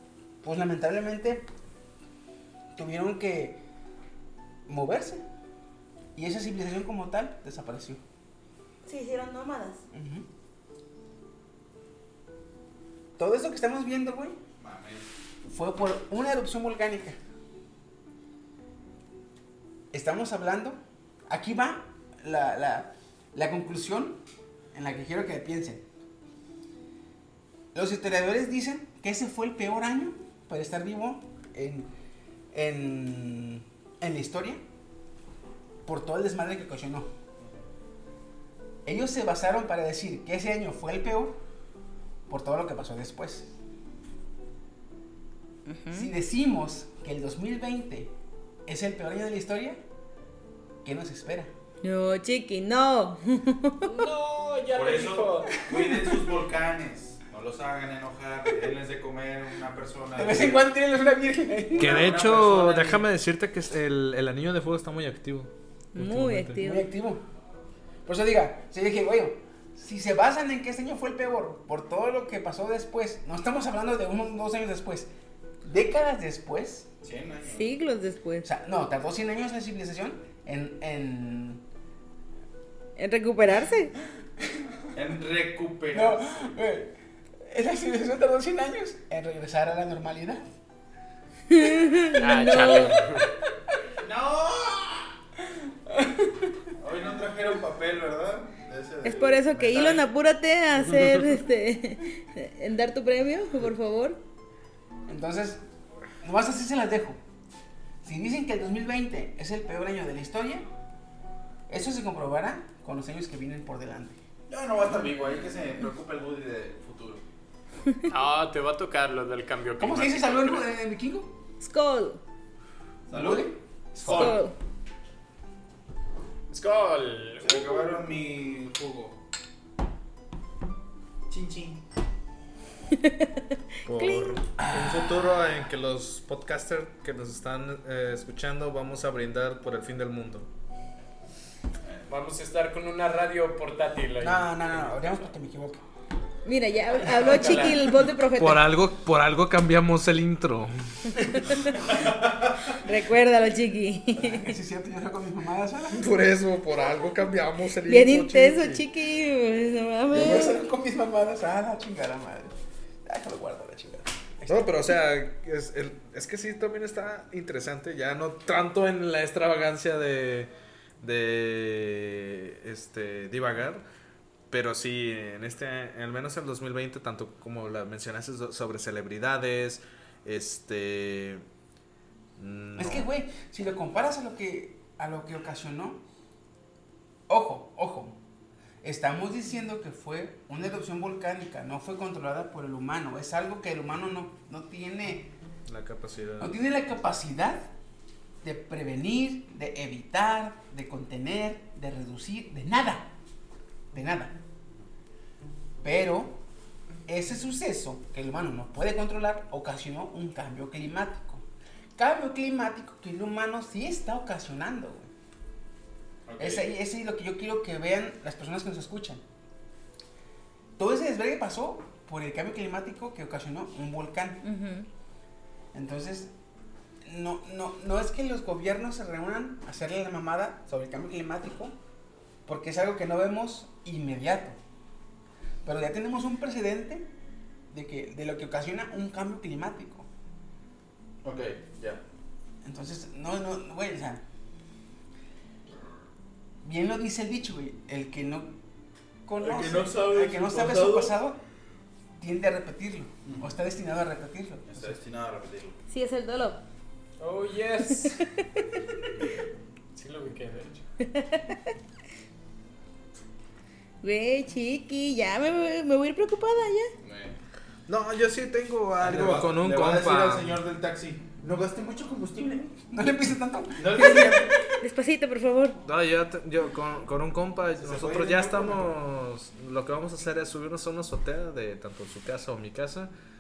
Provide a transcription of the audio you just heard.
pues lamentablemente tuvieron que moverse. Y esa civilización como tal desapareció. Se hicieron nómadas. Ujú. Todo esto que estamos viendo, güey, Mames. fue por una erupción volcánica. Estamos hablando, aquí va la, la- la conclusión en la que quiero que piensen. Los historiadores dicen que ese fue el peor año para estar vivo en, en, en la historia por todo el desmadre que ocasionó. Ellos se basaron para decir que ese año fue el peor por todo lo que pasó después. Uh -huh. Si decimos que el 2020 es el peor año de la historia, ¿qué nos espera? No, chiqui, no. no, ya Por lo eso, dijo. Cuiden sus volcanes. No los hagan enojar. Denles de comer una persona. De vez en cuando tienen una virgen ahí. Que de hecho, déjame decirte que el, el anillo de fuego está muy activo. Muy activo. Muy activo. Por eso diga, si dije, bueno, si se basan en que este año fue el peor, por todo lo que pasó después, no estamos hablando de unos dos años después, décadas después. 100 años. Siglos después. O sea, no, tardó 100 años la civilización en... En, ¿En recuperarse. en recuperarse. No, esa civilización tardó 100 años en regresar a la normalidad. ah, chale. ¡No! Hoy no trajeron papel, ¿verdad? Es por eso que Elon, apúrate a hacer este en dar tu premio, por favor. Entonces, nomás así se las dejo. Si dicen que el 2020 es el peor año de la historia, eso se comprobará con los años que vienen por delante. No, no va a estar vivo, ahí que se preocupa el Woody del futuro. Ah, te va a tocar lo del cambio ¿Cómo se dice salud en vikingo? Skull. ¿Salud? Skull. Skull. Se acabaron mi jugo. Chin chin. Por un futuro en que los podcasters que nos están eh, escuchando vamos a brindar por el fin del mundo. Vamos a estar con una radio portátil ahí. No, no, no, abrimos porque me equivoco. Mira, ya habló Chiqui el voz de profeta. Por algo, por algo cambiamos el intro. Recuérdalo, Chiqui. Sí, cierto, yo con mis mamadas. Por eso, por algo cambiamos el Bien intro. Bien intenso, Chiqui. Pues, Yo salgo con mis mamadas. Ah, la chingada madre. Déjalo guardo, la chingada. No, pero o sea, es, el, es que sí, también está interesante. Ya no tanto en la extravagancia de, de este, divagar. Pero sí, en este, al menos en 2020, tanto como la mencionaste sobre celebridades, este... No. Es que, güey, si lo comparas a lo que, a lo que ocasionó, ojo, ojo, estamos diciendo que fue una erupción volcánica, no fue controlada por el humano, es algo que el humano no, no tiene... La capacidad. No tiene la capacidad de prevenir, de evitar, de contener, de reducir, de nada, de nada. Pero ese suceso que el humano no puede controlar ocasionó un cambio climático. Cambio climático que el humano sí está ocasionando. Güey. Okay. Es, ahí, es ahí lo que yo quiero que vean las personas que nos escuchan. Todo ese desvergue pasó por el cambio climático que ocasionó un volcán. Uh -huh. Entonces, no, no, no es que los gobiernos se reúnan a hacerle la mamada sobre el cambio climático, porque es algo que no vemos inmediato. Pero ya tenemos un precedente de, que, de lo que ocasiona un cambio climático. Ok, ya. Yeah. Entonces, no, no, güey, o sea. Bien lo dice el dicho, güey. El que no conoce, el que no sabe, el que no sabe pasado, su pasado, tiende a repetirlo. Mm. O está destinado a repetirlo. Está destinado a repetirlo. Sí, es el dolor. Oh, yes. sí, lo que de hecho. Güey, chiqui, ya me, me, voy a ir preocupada ya. No, yo sí tengo algo va, con un Ah, le compa. A decir al señor del taxi. No gasté mucho combustible. No le pise tanto. No le Despacito, por favor. No, yo, yo con, con, un compa, nosotros ya estamos. Lo que vamos a hacer es subirnos a una azotea de tanto su casa o mi casa